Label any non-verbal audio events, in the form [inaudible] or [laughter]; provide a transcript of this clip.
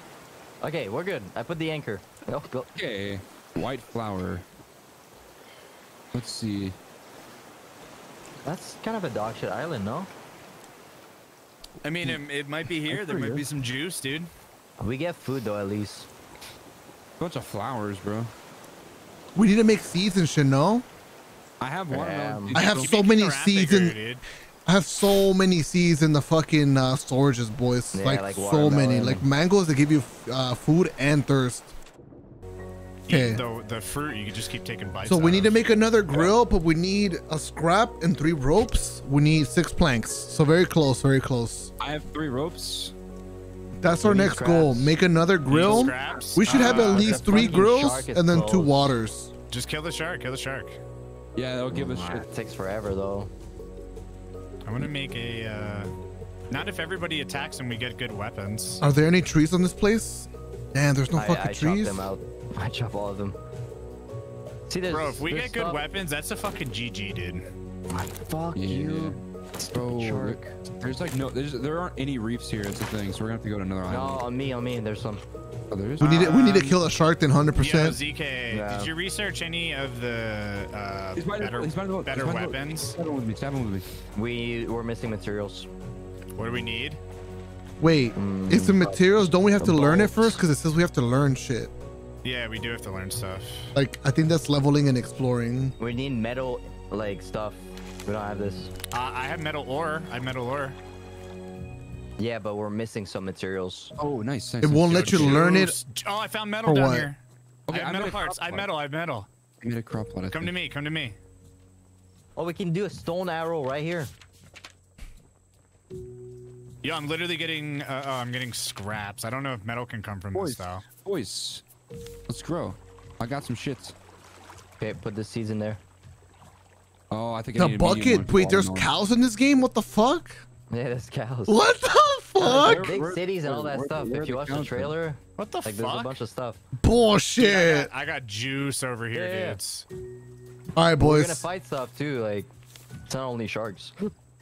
Okay, we're good. I put the anchor. Oh, [laughs] go. Okay, white flower. Let's see. That's kind of a dog shit island, no? I mean, it, it might be here. There pretty might be some juice, dude. We get food though, at least. Bunch of flowers, bro. We need to make seeds and shit, no? I have one. Um, I have so many seeds in- dude. I have so many seeds in the fucking uh, storages, boys. Yeah, like, like so many. Like mangoes that give you uh, food and thirst. Okay. The, the fruit, you can just keep taking bites. So we out need to make another grill, but we need a scrap and three ropes. We need six planks. So very close, very close. I have three ropes. That's our We need next goal. Make another grill. We should have Uh, at least three grills and then two waters. Just kill the shark. Kill the shark. Yeah, that'll give us Ah. It takes forever though. I want to make a. Uh, not if everybody attacks and we get good weapons. Are there any trees on this place? Damn, there's no I, fucking I trees. them out. I chop all of them. See, there's. Bro, if we get good stuff- weapons, that's a fucking GG, dude. Fuck Yeah. you, Bro, shark. there's like no, there's, there aren't any reefs here. It's a thing, so we're gonna have to go to another No, island. on me, on me. There's some. Oh, there is. We need to, we need to Um, kill a shark then 100%. Yo, ZK, Yeah. did you research any of the uh, He's better, he's by better he's by weapons? Stab him with me. Stab him with me. We were missing materials. What do we need? Wait, Mm, it's the materials. Don't we have to the learn it first? Because it says we have to learn shit. Yeah, we do have to learn stuff. Like, I think that's leveling and exploring. We need metal, like stuff. We don't have this. Uh, I have metal ore. I have metal ore. Yeah, but we're missing some materials. Oh, nice. nice It won't let you learn it. Oh, I found metal For down what? here. Okay, I have I metal parts. I have metal. I have metal. I made a crop plot. I Come to me. Come to me. Oh, we can do a stone arrow right here. Yo, I'm literally getting. Uh, oh, I'm getting scraps. I don't know if metal can come from this Boys, though. boys, let's grow. I got some shits. Okay, put the seeds in there. Oh, I think I The need bucket. one Wait, there's watermelon. cows in this game. What the fuck? Yeah, there's cows. What the fuck? Big Where- cities and all that where- stuff. where If you watch the cows from? trailer, What the like there's a bunch of stuff. I Bullshit. got, I got juice over here, Yeah, yeah. dudes. All right, boys. We're gonna fight stuff too. Like, it's not only sharks.